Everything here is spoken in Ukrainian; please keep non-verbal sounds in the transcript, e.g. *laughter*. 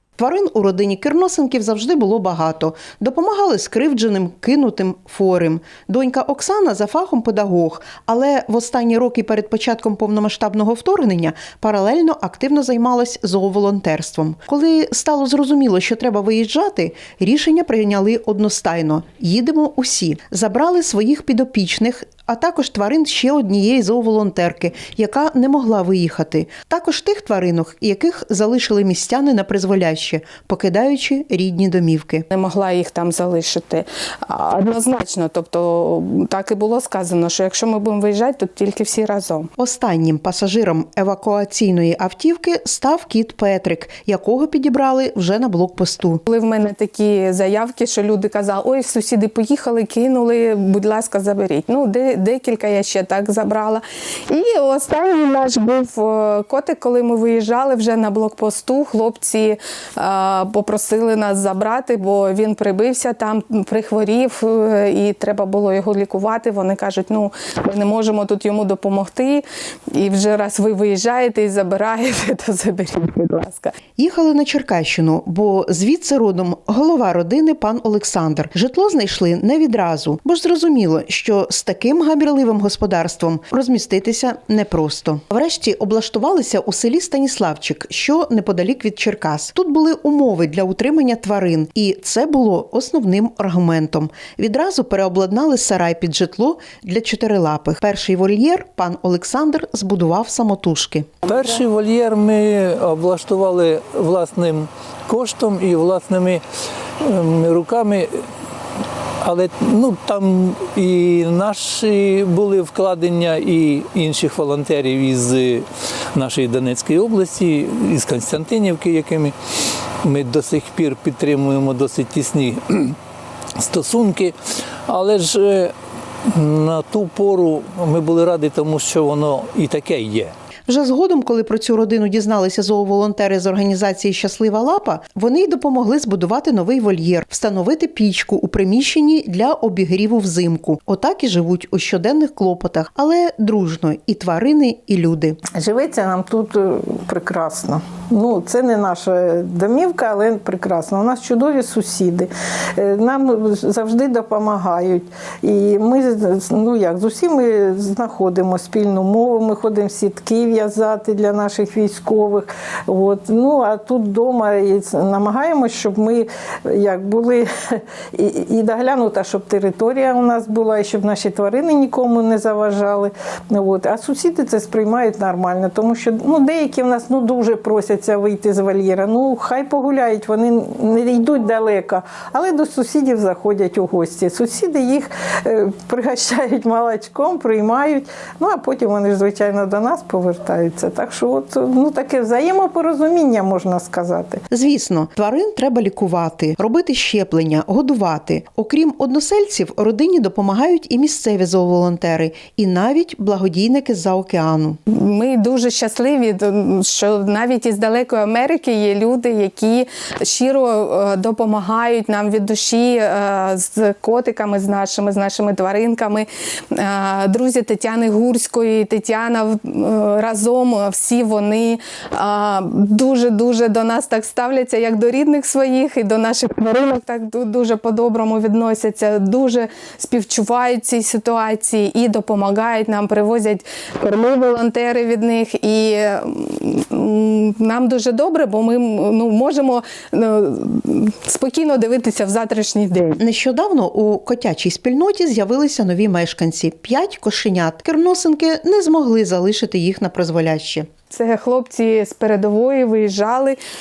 Тварин у родині Керносенків завжди було багато. Допомагали скривдженим, кинутим, хворим. Донька Оксана за фахом педагог, але в останні роки перед початком повномасштабного вторгнення паралельно активно займалась зооволонтерством. Коли стало зрозуміло, що треба виїжджати, рішення прийняли одностайно: їдемо усі, забрали своїх підопічних. А також тварин ще однієї зооволонтерки, яка не могла виїхати. Також тих тваринок, яких залишили містяни на призволяще, покидаючи рідні домівки. не могла їх там залишити. Однозначно, тобто так і було сказано, що якщо ми будемо виїжджати, то тільки всі разом. Останнім пасажиром евакуаційної автівки став кіт Петрик, якого підібрали вже на блокпосту. Були в мене такі заявки, що люди казали, ой, сусіди поїхали, кинули, будь ласка, заберіть. Ну, де, декілька я ще так забрала. І останній наш був е, котик, коли ми виїжджали вже на блокпосту. Хлопці е, попросили нас забрати, бо він прибився там, прихворів, е, і треба було його лікувати. Вони кажуть, ну ми не можемо тут йому допомогти. І вже раз ви виїжджаєте і забираєте, то заберіть, будь ласка. Їхали на Черкащину, бо звідси родом голова родини пан Олександр. Житло знайшли не відразу, бо ж зрозуміло, що з таким гамірливим господарством розміститися непросто. Врешті облаштувалися у селі Станіславчик, що неподалік від Черкас. Тут були умови для утримання тварин, і це було основним аргументом. Відразу переобладнали сарай під житло для чотирилапих. Перший вольєр пан Олександр збудував самотужки. Перший вольєр ми облаштували власним коштом і власними ем, руками. Але ну, там і наші були вкладення, і інших волонтерів із е, нашої Донецької області, із Константинівки, якими ми до сих пір підтримуємо досить тісні *clears throat* стосунки. Але ж е, на ту пору ми були раді, тому що воно і таке є. Вже згодом, коли про цю родину дізналися зооволонтери з організації Щаслива лапа, вони й допомогли збудувати новий вольєр, встановити пічку у приміщенні для обігріву взимку. Отак і живуть у щоденних клопотах, але дружно і тварини, і люди. Живеться нам тут е, прекрасно. Ну, це не наша домівка, але прекрасно. У нас чудові сусіди. Е, Нам завжди допомагають. І ми ну як з усіми знаходимо спільну мову. Ми ходимо в сітки в'язати для наших військових. От. Ну а тут вдома і намагаємося, щоб ми як були *laughs* і, і доглянута, щоб територія у нас була, і щоб наші тварини нікому не заважали. От. А сусіди це сприймають нормально, тому що ну, деякі в нас ну, дуже просяться вийти з вольєра. Ну, хай погуляють, вони не йдуть далеко, але до сусідів заходять у гості. Сусіди їх е, пригощають *laughs* молочком, приймають, ну а потім вони звичайно, до нас повертаються. Так що, от, ну, таке взаємопорозуміння можна сказати. Звісно, тварин треба лікувати, робити щеплення, годувати. Окрім односельців, родині допомагають і місцеві зооволонтери, і навіть благодійники з-за океану. Ми дуже щасливі, що навіть із далекої Америки є люди, які щиро е, допомагають нам від душі е, з котиками, з нашими, з нашими тваринками. Е, Друзі Тетяни Гурської, Тетяна е, разом всі вони дуже дуже до нас так ставляться, як до рідних своїх, і до наших тваринок так дуже по-доброму відносяться, дуже співчувають цій ситуації і допомагають нам, привозять корми волонтери від них. І нам дуже добре, бо ми ну, можемо ну, спокійно дивитися в завтрашній день. Нещодавно у котячій спільноті з'явилися нові мешканці п'ять кошенят. Керносинки не змогли залишити їх на призволяще. Це хлопці з передової виїжджали